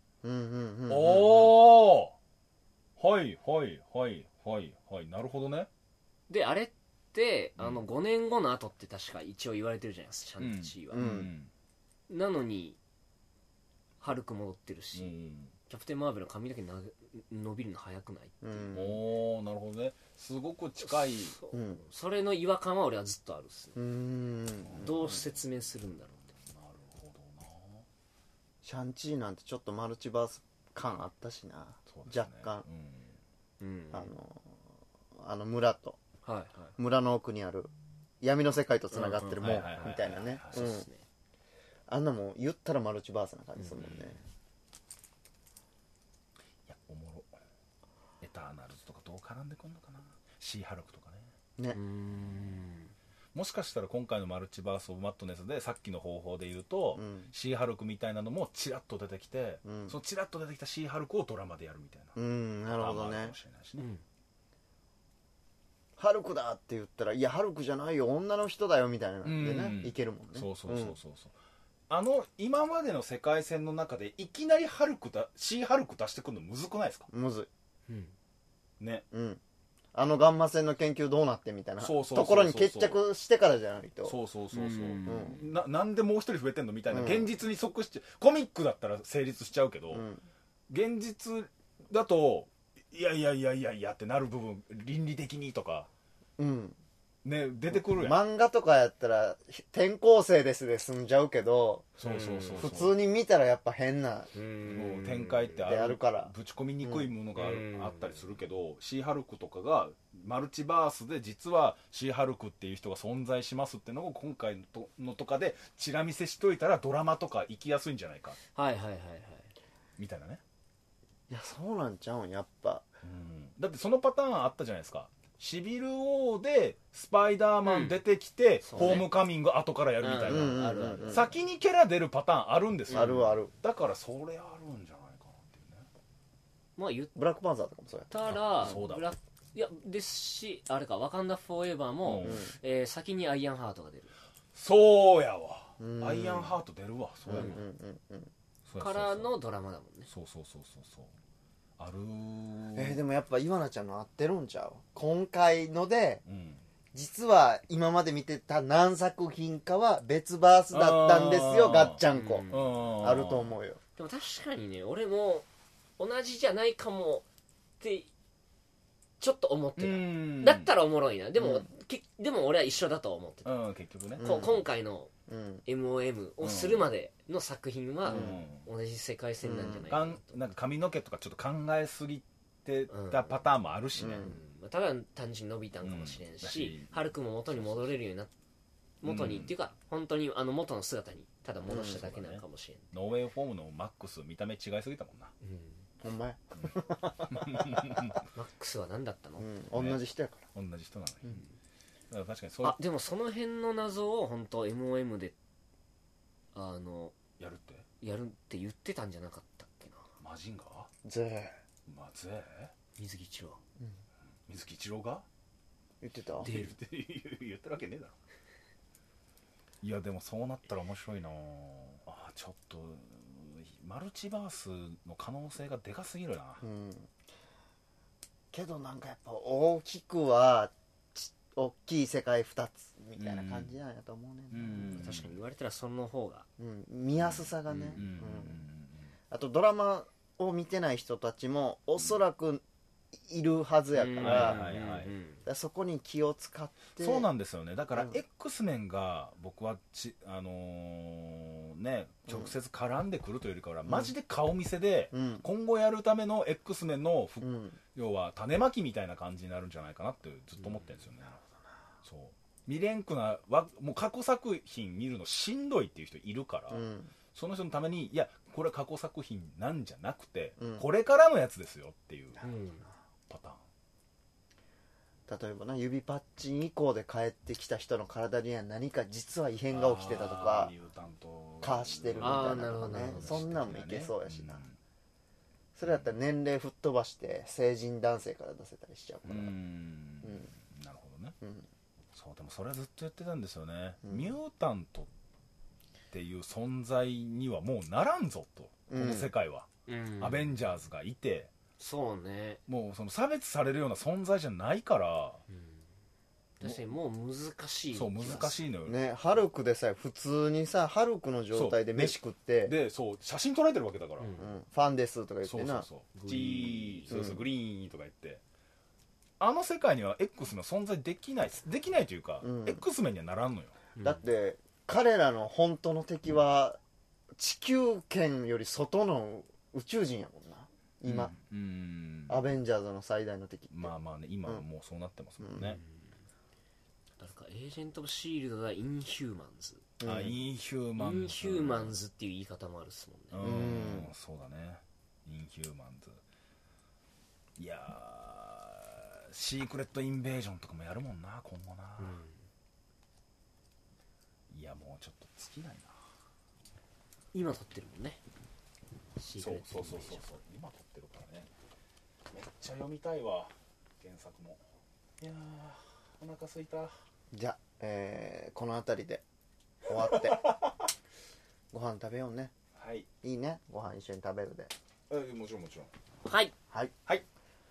うんうんうんおおはいはいはいはいはいなるほどねであれってうんあの5年後の後って確か一応言われてるじゃないですかシャンチーは、うんなのにハルク戻ってるし、うんキャプテン・マーベルの髪の毛な伸びるの早くないうんおおなるほどねすごく近いそううんそれの違和感は俺はずっとあるっすねうんどう説明するんだろうってなるほどなシャンチーなんてちょっとマルチバース感あったしなそうですね若干うんあはいのあの村とはい村の奥にある闇の世界とつながってるうんもうんんはいはいはいみたいなねはいうんそうっすねあんなもん言ったらマルチバースな感じするもんねいやおもろエターナルズとかどう絡んでくんのかなシーハルクとかねねうーんもしかしたら今回のマルチバース・オブ・マットネスでさっきの方法で言うと、うんシーハルクみたいなのもチラッと出てきて、うんそのチラッと出てきたシーハルクをドラマでやるみたいな、うんなるほどまあまああるかねもしれないしうね、んハルクだって言ったらいやハルクじゃないよ女の人だよみたいなんでねうんいけるもんねそうそうそうそうそうあの今までの世界線の中でいきなりハルクだシーハルク出してくるのむずくないですかうんむずいうんねうんあのガンマ線の研究どうなってみたいなそうそとうそうそうころに決着してからじゃないとそうそうそうそう、んななんでもう一人増えてんのみたいな、うん現実に即してコミックだったら成立しちゃうけど、うん現実だといやいやいやいやいやってなる部分倫理的にとかうんね出てくるやん、漫画とかやったらひ転校生ですで済んじゃうけどそうそうそうそう普通に見たらやっぱ変なもう展開ってあであるるからぶち込みにくいものがあるうんあったりするけどシーハルクとかがマルチバースで実はシーハルクっていう人が存在しますってのを今回のとのとかでチラ見せしといたらドラマとか行きやすいんじゃないかはいはいはいはいみたいなね、いやそうなんちゃうんやっぱだってそのパターンあったじゃないですかシビル王でスパイダーマン出てきて、そうねホームカミング後からやるみたいな、うんうんうんあるある先にキャラ出るパターンあるんですよ、あるはあるだからそれあるんじゃないかなっていうねまあ言っブラックパンサーとかもそうやたらあそうだブラいやですしあれか「ワカンダ・フォーエバーも」うんえー先にアイアンハートが出るそうやわ、うんアイアンハート出るわそうやわ、うんうんうんうんそうやからそうやのドラマだもんねそうそうそうそうそうあるえーでももやっぱイワナちゃんの合ってるんちゃう今回のでうん実は今まで見てた何作品かは別バースだったんですあよーガッチャンコうんああると思うよでも確かにね俺も同じじゃないかもってちょっと思ってた、んだったらおもろいなでも、うんけでも俺は一緒だと思ってた、うん結局ねうんこ今回のうん、 MOM をするまでの作品はう同じ世界線なんじゃないかかなんと、なんか髪の毛とかちょっと考えすぎてたパターンもあるしね、ううんんまあただ単純に伸びたんかもしれんうんだし、しハルクも元に戻れるようになっ元にっていうか、本当にあの元の姿にただ戻しただけなのかもしれん、ノーウェイフォームのマックス見た目違いすぎたもんなほんまや、マックスは何だったの、うん、同じ人やから同じ人なのに、だから確かにそういうあでもその辺の謎を本当 MOM であのやるってやるって言ってたんじゃなかったっけなマジンガーぜまずえ水木一郎水木一郎が言ってたで言って 言ってるわけねえだろいやでもそうなったら面白いなあちょっとマルチバースの可能性がでかすぎるなうんけどなんかやっぱ大きくはち大きい世界2つみたいな感じなんやと思うねうんん確かに言われたらその方がうん、見やすさがね、うんうんうんあとドラマを見てない人たちもおそらくいるはずやかうはんいはいら,、はいはいうんそこに気を使ってそうなんですよねだかうらん X メンが僕はちあのーねうん直接絡んでくるというよりかはんマジで顔見せでうん、今後やるための X メンの復うん、要は種まきみたいな感じになるんじゃないかなってずっと思ってるんですよね、そう見れんくなわもう過去作品見るのしんどいっていう人いるから、うんその人のためにいやこれは過去作品なんじゃなくて、うんこれからのやつですよっていううんパターン例えばな指パッチン以降で帰ってきた人の体には何か実は異変が起きてたとかあー U 担当化してるみたいなのあーなるほどねなるほどそんなんもいけそうやしな、うそれだったら年齢吹っ飛ばして成人男性から出せたりしちゃうかんら、ううんんなるほどねうんそうでもそれはずっと言ってたんですよね、うんミュータントっていう存在にはもうならんぞとこの世界は、うんアベンジャーズがいてそうねもうその差別されるような存在じゃないから、確かにもう難しいそう難しいのよ、ねハルクでさえ普通にさハルクの状態でそうで飯食ってでそう写真撮られてるわけだから、うんうん、ファンですとか言っそうてそなうそうグチーリーンそうそううんグリーンとか言ってあの世界には X の存在できないできないというか、うん X 面にはならんのよだって彼らの本当の敵は地球圏より外の宇宙人やもんな今、うんアベンジャーズの最大の敵って、まあまあね今はもうそうなってますもんうんね、なんかエージェント・オブシールドだインヒューマンズうんあインヒューイマンズンヒューマンズっていう言い方もあるっすもんねうん、うんそうだねインヒューマンズいやーシークレットインベージョンとかもやるもんな今後な、いやもうちょっと尽きないな今撮ってるもんねシークそうレットそうそうそうそう今撮ってるからねめっちゃ読みたいわ原作もいやーお腹すいたじゃあ、えーこの辺りで終わって ご飯食べようねはいいいねご飯一緒に食べるでえもちろんもちろんはいはいはい